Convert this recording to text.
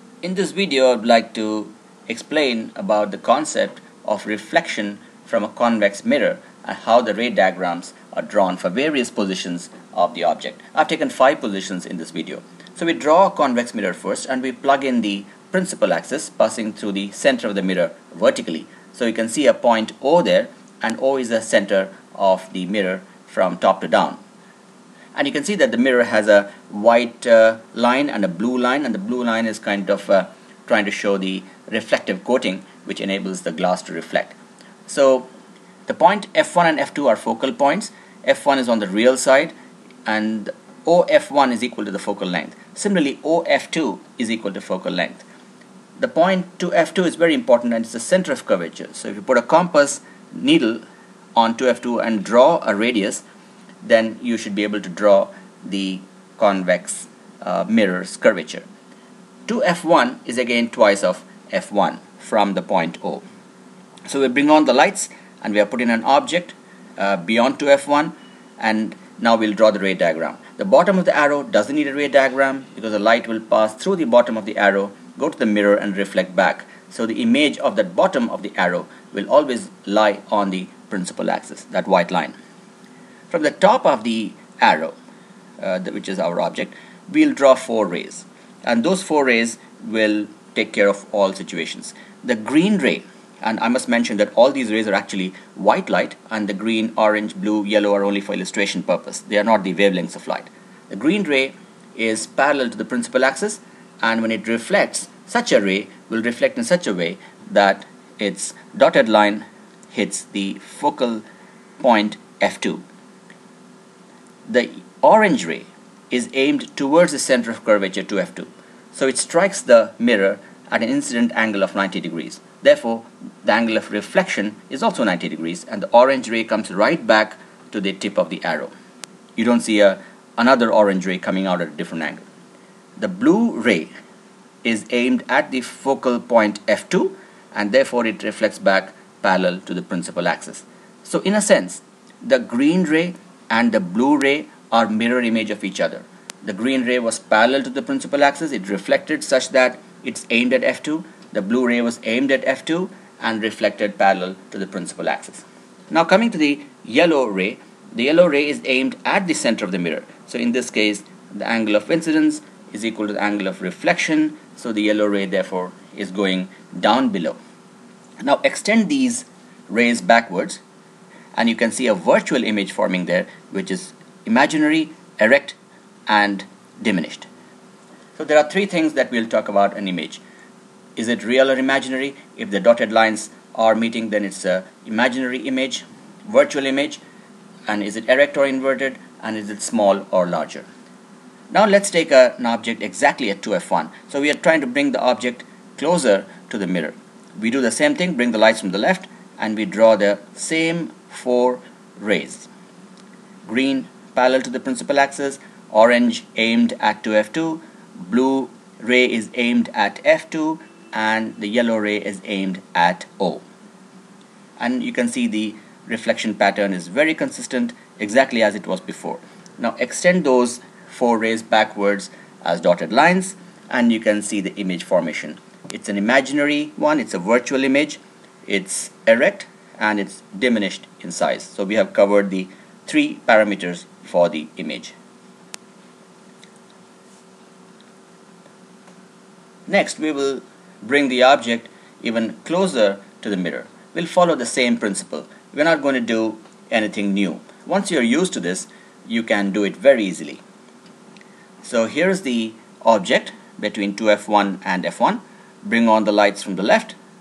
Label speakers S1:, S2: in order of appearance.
S1: in this video I'd like to explain about the concept of reflection from a convex mirror and how the ray diagrams are drawn for various positions of the object. I've taken five positions in this video. So we draw a convex mirror first and we plug in the principal axis passing through the center of the mirror vertically. So you can see a point O there and O is the center of the mirror from top to down and you can see that the mirror has a white uh, line and a blue line and the blue line is kind of uh, trying to show the reflective coating which enables the glass to reflect. So the point F1 and F2 are focal points. F1 is on the real side and OF1 is equal to the focal length. Similarly OF2 is equal to focal length. The point 2F2 is very important and it's the center of curvature. So if you put a compass needle on 2F2 and draw a radius then you should be able to draw the convex uh, mirror's curvature. 2f1 is again twice of f1 from the point O. So we bring on the lights and we are putting an object uh, beyond 2f1 and now we'll draw the ray diagram. The bottom of the arrow doesn't need a ray diagram because the light will pass through the bottom of the arrow, go to the mirror and reflect back. So the image of that bottom of the arrow will always lie on the principal axis, that white line. From the top of the arrow, uh, which is our object, we'll draw four rays. And those four rays will take care of all situations. The green ray, and I must mention that all these rays are actually white light and the green, orange, blue, yellow are only for illustration purpose. They are not the wavelengths of light. The green ray is parallel to the principal axis and when it reflects, such a ray will reflect in such a way that its dotted line hits the focal point F2 the orange ray is aimed towards the center of curvature 2f2. So it strikes the mirror at an incident angle of 90 degrees. Therefore, the angle of reflection is also 90 degrees and the orange ray comes right back to the tip of the arrow. You don't see a, another orange ray coming out at a different angle. The blue ray is aimed at the focal point f2 and therefore it reflects back parallel to the principal axis. So in a sense, the green ray and the blue ray are mirror image of each other. The green ray was parallel to the principal axis, it reflected such that it's aimed at f2. The blue ray was aimed at f2 and reflected parallel to the principal axis. Now coming to the yellow ray, the yellow ray is aimed at the center of the mirror. So in this case, the angle of incidence is equal to the angle of reflection. So the yellow ray therefore is going down below. Now extend these rays backwards and you can see a virtual image forming there which is imaginary, erect and diminished. So there are three things that we'll talk about an image. Is it real or imaginary? If the dotted lines are meeting then it's a imaginary image, virtual image and is it erect or inverted and is it small or larger. Now let's take a, an object exactly at 2f1. So we are trying to bring the object closer to the mirror. We do the same thing, bring the lights from the left and we draw the same four rays. Green parallel to the principal axis, orange aimed at 2f2, blue ray is aimed at f2 and the yellow ray is aimed at O. And you can see the reflection pattern is very consistent exactly as it was before. Now extend those four rays backwards as dotted lines and you can see the image formation. It's an imaginary one, it's a virtual image, it's erect and it's diminished in size. So we have covered the three parameters for the image. Next we will bring the object even closer to the mirror. We'll follow the same principle. We're not going to do anything new. Once you're used to this, you can do it very easily. So here's the object between 2f1 and f1. Bring on the lights from the left